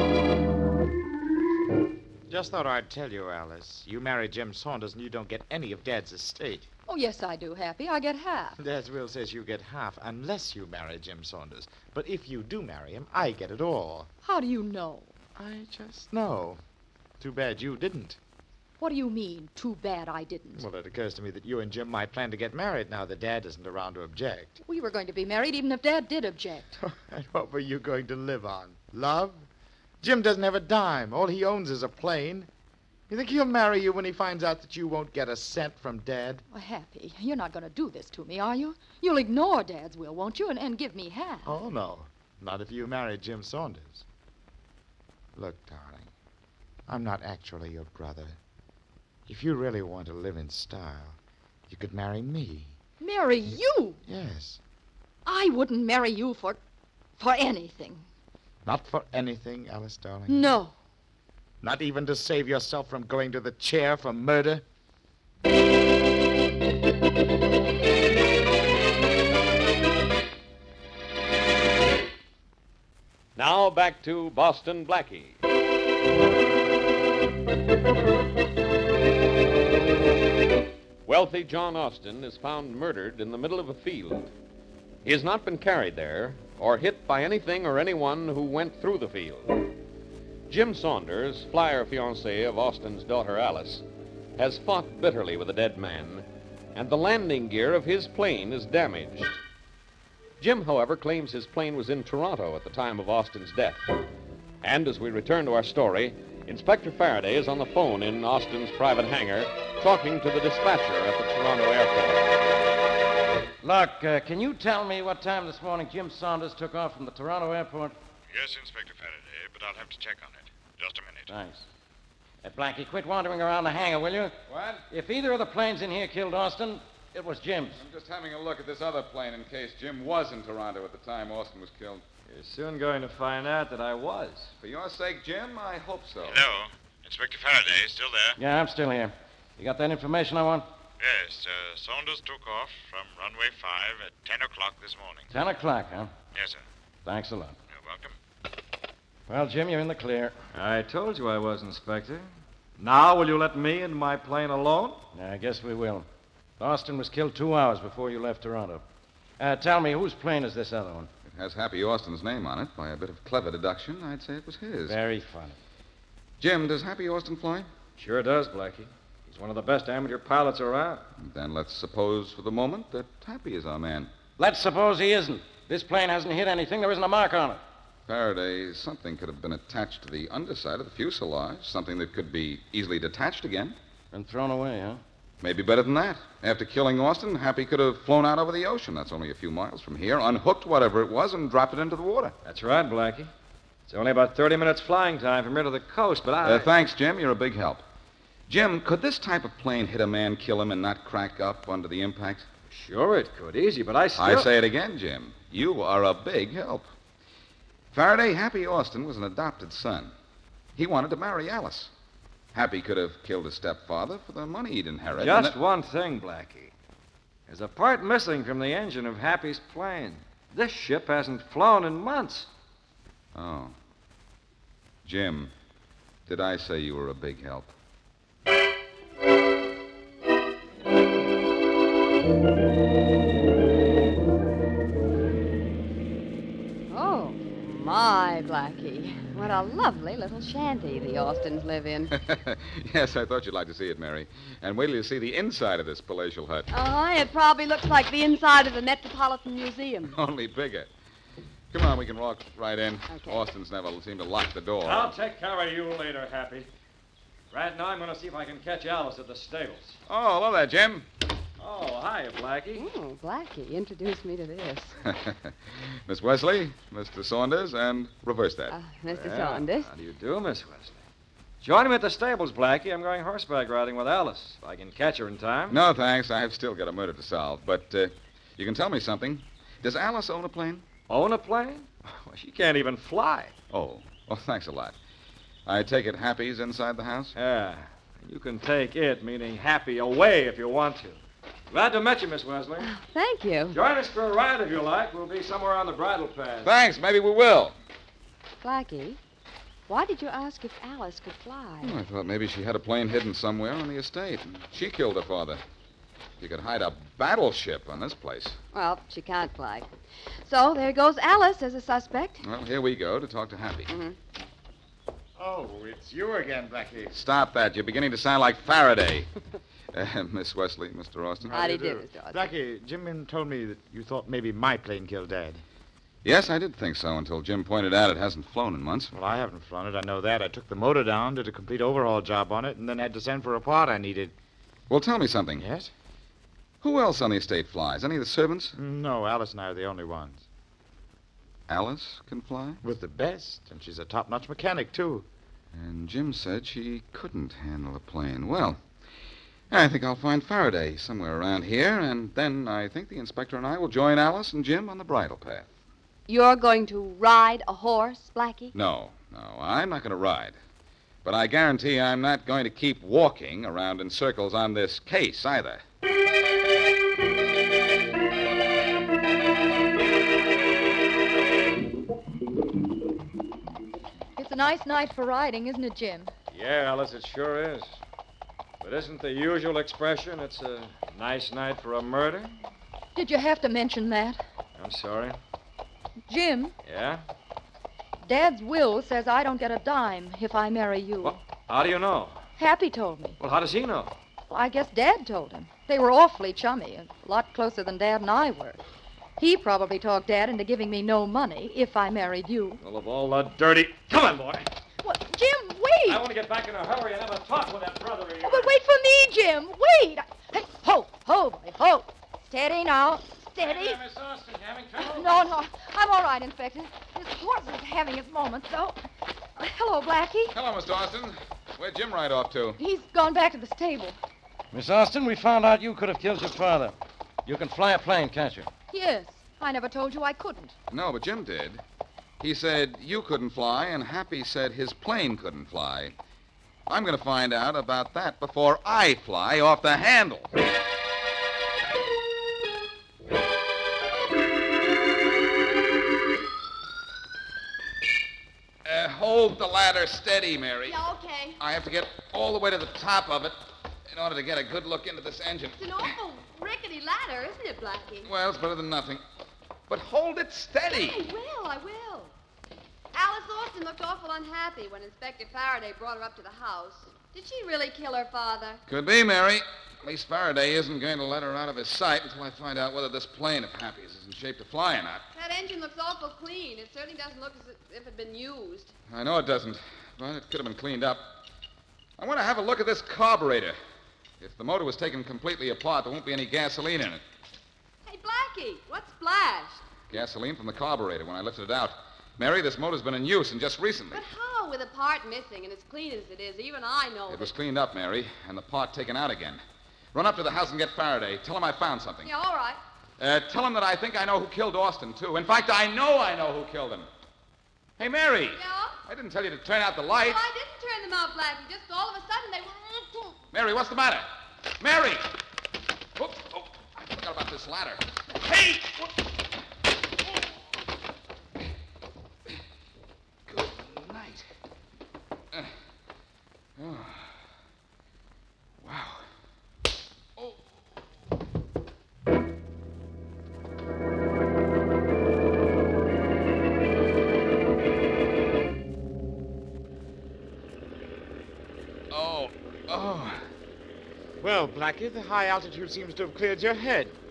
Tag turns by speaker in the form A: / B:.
A: Just thought I'd tell you, Alice. You marry Jim Saunders and you don't get any of Dad's estate.
B: Oh, yes, I do, Happy. I get half.
A: Dad's will says you get half unless you marry Jim Saunders. But if you do marry him, I get it all.
B: How do you know?
A: I just know. Too bad you didn't.
B: What do you mean, too bad I didn't?
A: Well, it occurs to me that you and Jim might plan to get married now that Dad isn't around to object.
B: We were going to be married even if Dad did object.
A: and what were you going to live on? Love? Jim doesn't have a dime. All he owns is a plane. You think he'll marry you when he finds out that you won't get a cent from Dad?
B: Oh, Happy, you're not going to do this to me, are you? You'll ignore Dad's will, won't you, and, and give me half?
A: Oh, no. Not if you marry Jim Saunders. Look, darling, I'm not actually your brother. If you really want to live in style, you could marry me.
B: Marry you?
A: Yes.
B: I wouldn't marry you for. for anything.
A: Not for anything, Alice, darling.
B: No.
A: Not even to save yourself from going to the chair for murder.
C: Now back to Boston Blackie. Wealthy John Austin is found murdered in the middle of a field. He has not been carried there or hit by anything or anyone who went through the field. Jim Saunders, flyer fiance of Austin's daughter Alice, has fought bitterly with a dead man, and the landing gear of his plane is damaged. Jim, however, claims his plane was in Toronto at the time of Austin's death. And as we return to our story, Inspector Faraday is on the phone in Austin's private hangar talking to the dispatcher at the Toronto airport.
D: Look, uh, can you tell me what time this morning Jim Saunders took off from the Toronto airport?
E: Yes, Inspector Faraday, but I'll have to check on it. Just a minute.
D: Thanks. Uh, Blackie, quit wandering around the hangar, will you?
F: What?
D: If either of the planes in here killed Austin, it was Jim's.
F: I'm just having a look at this other plane in case Jim was in Toronto at the time Austin was killed.
G: You're soon going to find out that I was.
F: For your sake, Jim, I hope so.
E: Hello? Inspector Faraday, still there?
D: Yeah, I'm still here. You got that information I want?
E: Yes, uh, Saunders took off from runway 5 at 10 o'clock this morning.
D: Ten o'clock, huh?
E: Yes, sir.
D: Thanks a lot.
E: You're welcome.
D: Well, Jim, you're in the clear.
G: I told you I was, Inspector. Now, will you let me and my plane alone?
D: Yeah, I guess we will. Austin was killed two hours before you left Toronto. Uh, tell me, whose plane is this other one?
F: It has Happy Austin's name on it. By a bit of clever deduction, I'd say it was his.
G: Very funny.
F: Jim, does Happy Austin fly?
G: Sure does, Blackie. He's one of the best amateur pilots around.
F: Then let's suppose for the moment that Happy is our man.
D: Let's suppose he isn't. This plane hasn't hit anything. There isn't a mark on it.
F: Faraday, something could have been attached to the underside of the fuselage, something that could be easily detached again.
D: And thrown away, huh?
F: Maybe better than that. After killing Austin, Happy could have flown out over the ocean. That's only a few miles from here, unhooked whatever it was, and dropped it into the water.
G: That's right, Blackie. It's only about 30 minutes flying time from here to the coast, but I.
F: Uh, thanks, Jim. You're a big help. Jim, could this type of plane hit a man, kill him, and not crack up under the impact?
G: Sure, it could. Easy, but I still.
F: I say it again, Jim. You are a big help. Faraday, Happy Austin was an adopted son. He wanted to marry Alice. Happy could have killed his stepfather for the money he'd inherit. and
G: Just
F: it-
G: one thing, Blackie. There's a part missing from the engine of Happy's plane. This ship hasn't flown in months.
F: Oh. Jim, did I say you were a big help?
H: Oh, my, Blackie. What a lovely little shanty the Austins live in.
F: yes, I thought you'd like to see it, Mary. And wait till you see the inside of this palatial hut.
H: Uh, it probably looks like the inside of the Metropolitan Museum.
F: Only bigger. Come on, we can walk right in. Austin's never seemed to lock the door.
G: I'll take care of you later, Happy. Right now, I'm going to see if I can catch Alice at the stables.
F: Oh, hello there, Jim.
G: Oh, hiya, Blackie.
H: Oh, Blackie introduced me to this.
F: Miss Wesley, Mr. Saunders, and reverse that.
I: Uh-huh.
H: Uh, Mr.
G: Well,
H: Saunders.
G: How do you do, Miss Wesley? Join me at the stables, Blackie. I'm going horseback riding with Alice. If I can catch her in time.
F: No, thanks. I've still got a murder to solve, but uh, you can tell me something. Does Alice own a plane?
G: Own a plane? Well, she can't even fly.
F: Oh, well, thanks a lot. I take it Happy's inside the house?
G: Yeah. Ah, You can take it, meaning happy, away if you want to. Glad to meet you, Miss Wesley.
H: Oh, Thank you.
G: Join us for a ride if you like. We'll be somewhere on the bridle path.
F: Thanks, maybe we will.
H: Blackie, why did you ask if Alice could fly?
F: Oh, I thought maybe she had a plane hidden somewhere on the estate. and She killed her father. You could hide a battleship on this place.
H: Well, she can't fly. So there goes Alice as a suspect.
F: Well, here we go to talk to Happy.
A: Oh, it's you again, Blackie.
F: Stop that. You're beginning to sound like Faraday. uh, Miss Wesley, Mr. Austin.
H: How do you do, Mr. Austin?
A: Blackie, Jim told me that you thought maybe my plane killed Dad.
F: Yes, I did think so until Jim pointed out it hasn't flown in months.
A: Well, I haven't flown it. I know that. I took the motor down, did a complete overhaul job on it, and then had to send for a part I needed.
F: Well, tell me something.
A: Yes?
F: Who else on the estate flies? Any of the servants?
A: No, Alice and I are the only ones.
F: Alice can fly?
A: With the best, and she's a top notch mechanic, too.
F: And Jim said she couldn't handle a plane. Well, I think I'll find Faraday somewhere around here, and then I think the inspector and I will join Alice and Jim on the bridle path.
H: You're going to ride a horse, Blackie?
F: No, no, I'm not going to ride. But I guarantee I'm not going to keep walking around in circles on this case either.
B: It's a nice night for riding, isn't it, Jim?
G: Yeah, Alice, it sure is. But isn't the usual expression it's a nice night for a murder?
B: Did you have to mention that?
G: I'm sorry.
B: Jim,
G: Yeah?
B: Dad's will says I don't get a dime if I marry you.
G: Well, how do you know?
B: Happy told me.
G: Well, how does he know?
B: Well, I guess Dad told him. They were awfully chummy, a lot closer than Dad and I were. He probably talked Dad into giving me no money if I married you.
G: Well, of all the dirty. Come on, boy.
B: Well, Jim, wait!
G: I want to get back in a hurry and have a talk with that brother of
B: Oh,
G: yours.
B: but wait for me, Jim. Wait. Hey, ho, ho, boy, ho. Steady now. Steady.
G: Hey, Miss Austin, you having trouble?
B: No, no. I'm all right, Inspector. This horse is having his moments, though. Hello, Blackie.
F: Hello, Mr. Austin. Where'd Jim ride off to?
B: He's gone back to the stable.
D: Miss Austin, we found out you could have killed your father. You can fly a plane, can't you?
B: Yes. I never told you I couldn't.
F: No, but Jim did. He said you couldn't fly, and Happy said his plane couldn't fly. I'm going to find out about that before I fly off the handle. Uh, hold the ladder steady, Mary.
H: okay.
F: I have to get all the way to the top of it in order to get a good look into this engine.
H: It's an awful rickety ladder, isn't it, Blackie?
F: Well, it's better than nothing. But hold it steady.
H: I will, I will. Alice Austin looked awful unhappy when Inspector Faraday brought her up to the house. Did she really kill her father?
F: Could be, Mary. At least Faraday isn't going to let her out of his sight until I find out whether this plane of Happy's is in shape to fly or not.
H: That engine looks awful clean. It certainly doesn't look as if it had been used.
F: I know it doesn't, but it could have been cleaned up. I want to have a look at this carburetor. If the motor was taken completely apart, there won't be any gasoline in it.
H: Hey, Blackie, what's splashed?
F: Gasoline from the carburetor when I lifted it out. Mary, this motor's been in use and just recently.
H: But how, with a part missing and as clean as it is, even I know.
F: It was cleaned up, Mary, and the part taken out again. Run up to the house and get Faraday. Tell him I found something.
H: Yeah, all right.
F: Uh, tell him that I think I know who killed Austin, too. In fact, I know I know who killed him. Hey, Mary.
H: Yeah?
F: I didn't tell you to turn out the light.
H: Well, I didn't turn them out, Blackie. Just all of a sudden they were.
F: Mary, what's the matter? Mary! Oops. Oh, I forgot about this ladder. Hey! Good night. Uh, oh. Wow. Oh. Oh.
A: Well, Blackie, the high altitude seems to have cleared your head.